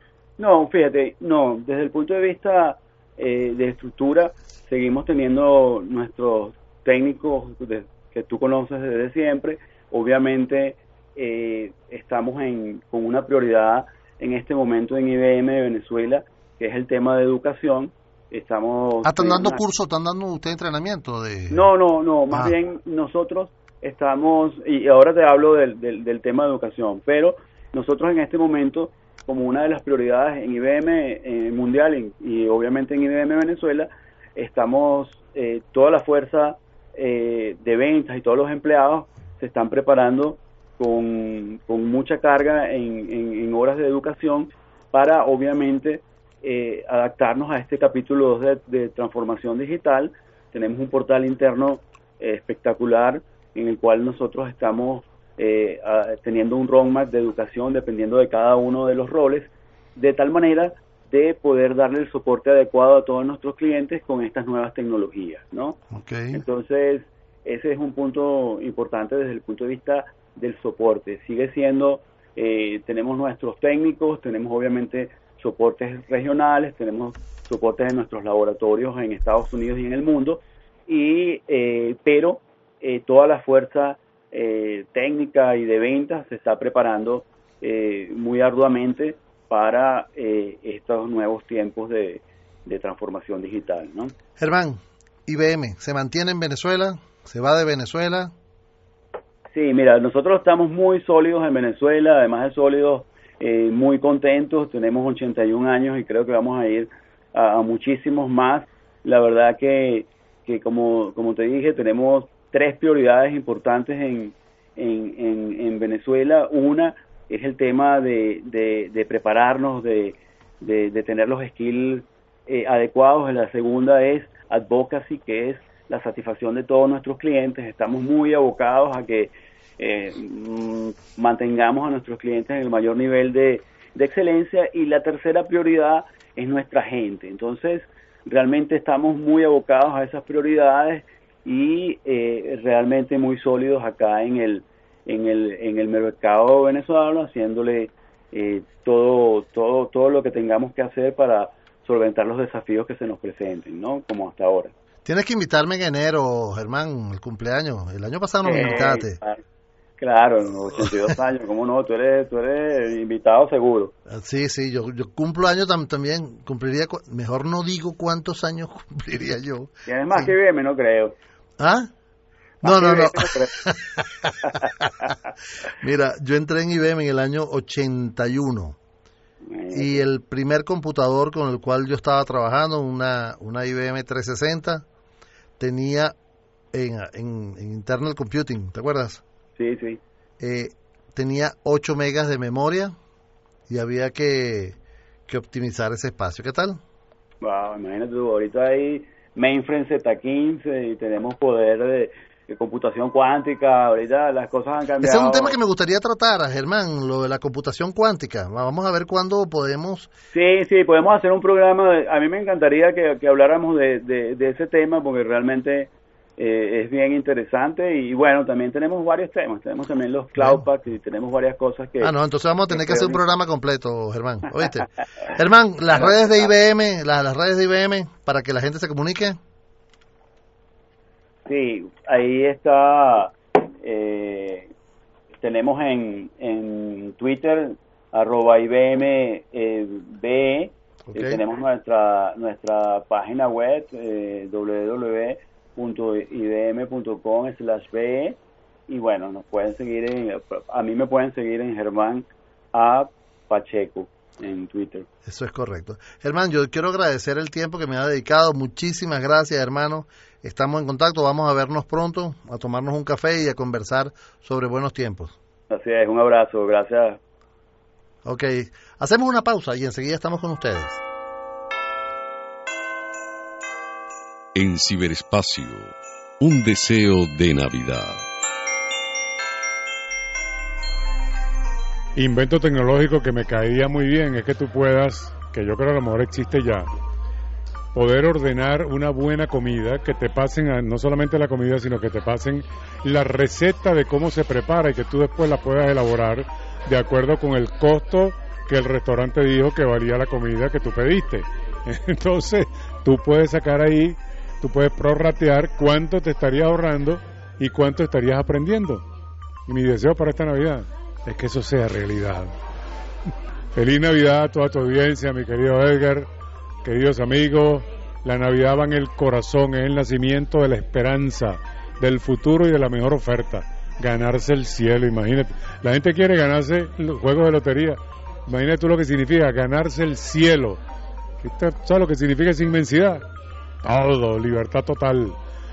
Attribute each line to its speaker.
Speaker 1: No, fíjate, no, desde el punto de vista eh, de estructura, seguimos teniendo nuestros técnicos que tú conoces desde siempre. Obviamente eh, estamos en, con una prioridad en este momento en IBM de Venezuela, que es el tema de educación. Estamos
Speaker 2: ah, ¿Están dando cursos, están dando usted entrenamiento? de
Speaker 1: No, no, no, más ah. bien nosotros estamos, y ahora te hablo del, del, tema de educación, pero nosotros en este momento, como una de las prioridades en IBM eh, mundial y obviamente en IBM Venezuela, estamos eh, toda la fuerza eh, de ventas y todos los empleados se están preparando con, mucha carga en, horas de educación para obviamente eh, adaptarnos a este capítulo 2 de, transformación digital. Tenemos un portal interno eh, espectacular en el cual nosotros estamos teniendo un roadmap de educación dependiendo de cada uno de los roles, de tal manera de poder darle el soporte adecuado a todos nuestros clientes con estas nuevas tecnologías, ¿no? Entonces, ese es un punto importante desde el punto de vista del soporte. Sigue siendo, eh, tenemos nuestros técnicos, tenemos obviamente soportes regionales, tenemos soportes en nuestros laboratorios en Estados Unidos y en el mundo, y eh, pero eh, toda la fuerza técnica y de ventas se está preparando muy arduamente para eh, estos nuevos tiempos de, transformación digital. ¿no?
Speaker 2: Germán, IBM, ¿se mantiene en Venezuela? ¿Se va de Venezuela?
Speaker 1: Sí, mira, nosotros estamos muy sólidos en Venezuela, además de sólidos, eh, muy contentos, tenemos 81 años y creo que vamos a ir a, muchísimos más. La verdad que, que como, como te dije, tenemos tres prioridades importantes en, en, en Venezuela. Una, es el tema de, de, prepararnos, de, de, tener los skills eh, adecuados. La segunda es advocacy, que es la satisfacción de todos nuestros clientes. Estamos muy abocados a que eh, mm, mantengamos a nuestros clientes en el mayor nivel de, de excelencia. Y la tercera prioridad es nuestra gente. Entonces, realmente estamos muy abocados a esas prioridades y eh, realmente muy sólidos acá en el en el, en el mercado venezolano, haciéndole eh, todo, todo, todo lo que tengamos que hacer para solventar los desafíos que se nos presenten, ¿no? Como hasta ahora.
Speaker 2: Tienes que invitarme en enero, Germán, el cumpleaños. El año pasado no me invitaste.
Speaker 1: Claro, 82 años, ¿cómo no? Tú eres, tú eres invitado seguro.
Speaker 2: Ah, sí, sí, yo, yo cumplo años también, cumpliría, mejor no digo cuántos años cumpliría yo.
Speaker 1: Tienes más que bien, no creo.
Speaker 2: ¿Ah? No, no, no. Mira, yo entré en IBM en el año 81 y el primer computador con el cual yo estaba trabajando, una, una IBM 360, tenía en, en, internal computing, ¿te acuerdas?
Speaker 1: Sí, sí.
Speaker 2: Eh, tenía 8 megas de memoria y había que, que optimizar ese espacio. ¿Qué tal?
Speaker 1: Wow, imagínate tú, ahorita hay mainframe Z15 y tenemos poder de computación cuántica, ahorita las cosas han cambiado.
Speaker 2: Ese es un tema que me gustaría tratar, Germán, lo de la computación cuántica. Vamos a ver cuándo podemos...
Speaker 1: Sí, sí, podemos hacer un programa, a mí me encantaría que, habláramos de, de, ese tema porque realmente eh, es bien interesante y bueno, también tenemos varios temas, tenemos también los cloud packs y tenemos varias cosas que...
Speaker 2: Ah, no, entonces vamos a tener que hacer un programa completo, Germán, ¿oíste? Germán, las redes de IBM, las, las redes de IBM, para que la gente se comunique.
Speaker 1: Sí, ahí está. Eh, tenemos en, en Twitter arroba IBM eh, B. tenemos nuestra nuestra página web eh, www.ibm.com slash B y bueno, nos pueden seguir en, a mí me pueden seguir en Germán A. Pacheco en Twitter.
Speaker 2: Eso es correcto. Germán, yo quiero agradecer el tiempo que me ha dedicado. Muchísimas gracias, hermano. Estamos en contacto, vamos a vernos pronto, a tomarnos un café y a conversar sobre buenos tiempos.
Speaker 1: Así es, un abrazo, gracias.
Speaker 2: Ok, hacemos una pausa y enseguida estamos con ustedes.
Speaker 3: En ciberespacio, un deseo de Navidad.
Speaker 4: Invento tecnológico que me caía muy bien es que tú puedas, que yo creo a lo mejor existe ya, poder ordenar una buena comida, que te pasen no solamente la comida, sino que te pasen la receta de cómo se prepara y que tú después la puedas elaborar de acuerdo con el costo que el restaurante dijo que valía la comida que tú pediste. Entonces, tú puedes sacar ahí, tú puedes prorratear cuánto te estarías ahorrando y cuánto estarías aprendiendo. Y mi deseo para esta Navidad es que eso sea realidad. Feliz Navidad a toda tu audiencia, mi querido Edgar Queridos amigos, la Navidad va en el corazón, es el nacimiento de la esperanza, del futuro y de la mejor oferta. Ganarse el cielo, imagínate. La gente quiere ganarse los juegos de lotería. Imagínate tú lo que significa ganarse el cielo. ¿Sabes lo que significa esa inmensidad? Todo, libertad total.